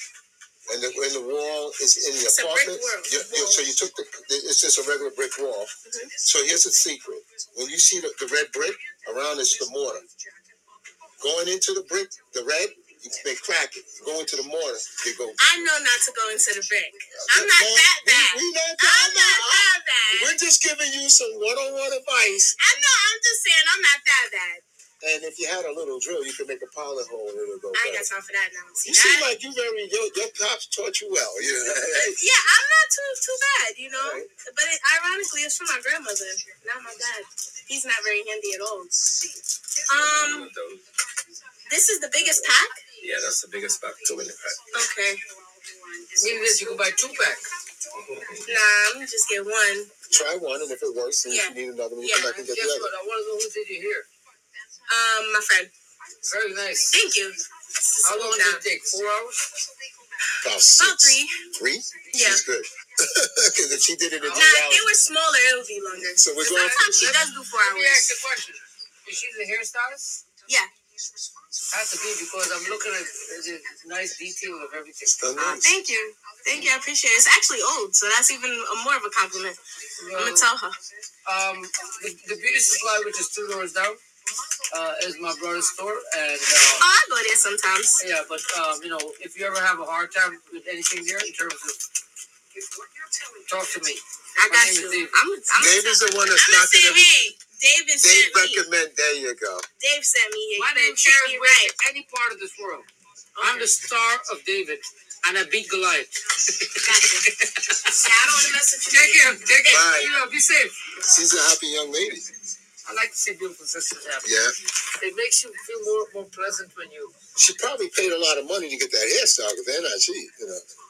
And the and the wall is in the It's a brick apartment. wall. You- you- so you took the. It's just a regular brick wall. So here's a secret. When you see the, the red brick around, it's the mortar. Going into the brick, the red, you, they crack it. Go into the mortar, they go. I know not to go into the brick. I'm not Man, that we- bad. We, not that I'm not bad. that bad. We're just giving you some one-on-one advice. I know. I'm just saying I'm not that bad. And if you had a little drill, you could make a pilot hole and it'll go. I ain't back. got time for that now. See You seem that? like you very your, your cops taught you well. Yeah. Yeah, I'm not too too bad, you know. But it, ironically, it's from my grandmother, not my dad. He's not very handy at all. Um, this is the biggest pack. Yeah, that's the biggest pack. Two in the pack. Okay. Meaning this, you can buy two pack. Nah, I'm just get one. Try one, and if it works, then Yeah. if you need another one, you Yeah, come back And and guess get the what? other. I wanna know who did you hear. Um, my friend. Very nice. Thank you. This is How long does cool now. it take? Four hours? About About six. three. Three? Yeah. She's good. Because if she did it Nah, in two if they hours, were smaller, it would be longer. so we're going Sometimes she for does do four Let me ask hours. you a question. Is she the hairstylist? Yeah. Has to be because I'm looking at the nice detail of everything. the Uh, nice. thank you. Thank you. I appreciate it. It's actually old, so that's even a, more of a compliment. You I'm know, gonna tell her. um, the, the beauty supply, which is two doors down, uh, is my brother's store, and uh, Oh, I go there sometimes. yeah. But um, you know, if you ever have a hard time with anything there, in terms of talk to me. I My got name is you. Dave. I'm. I'm Dave is the one that's I'm gonna knocking say, every. hey, David Dave sent me. recommend. There you go. Dave sent me here. My You name treat carries me weight right. in any part of this world. I'm the star of David, and I beat Goliath. Gotcha. Yeah, I don't wanna mess with you. Take care, take care. Bye. You know, be safe. She's a happy young lady. I like to see beautiful sisters happy. Yeah. It makes you feel more more pleasant when you. She probably paid a lot of money to get that hairstyle because they're not cheap. You know.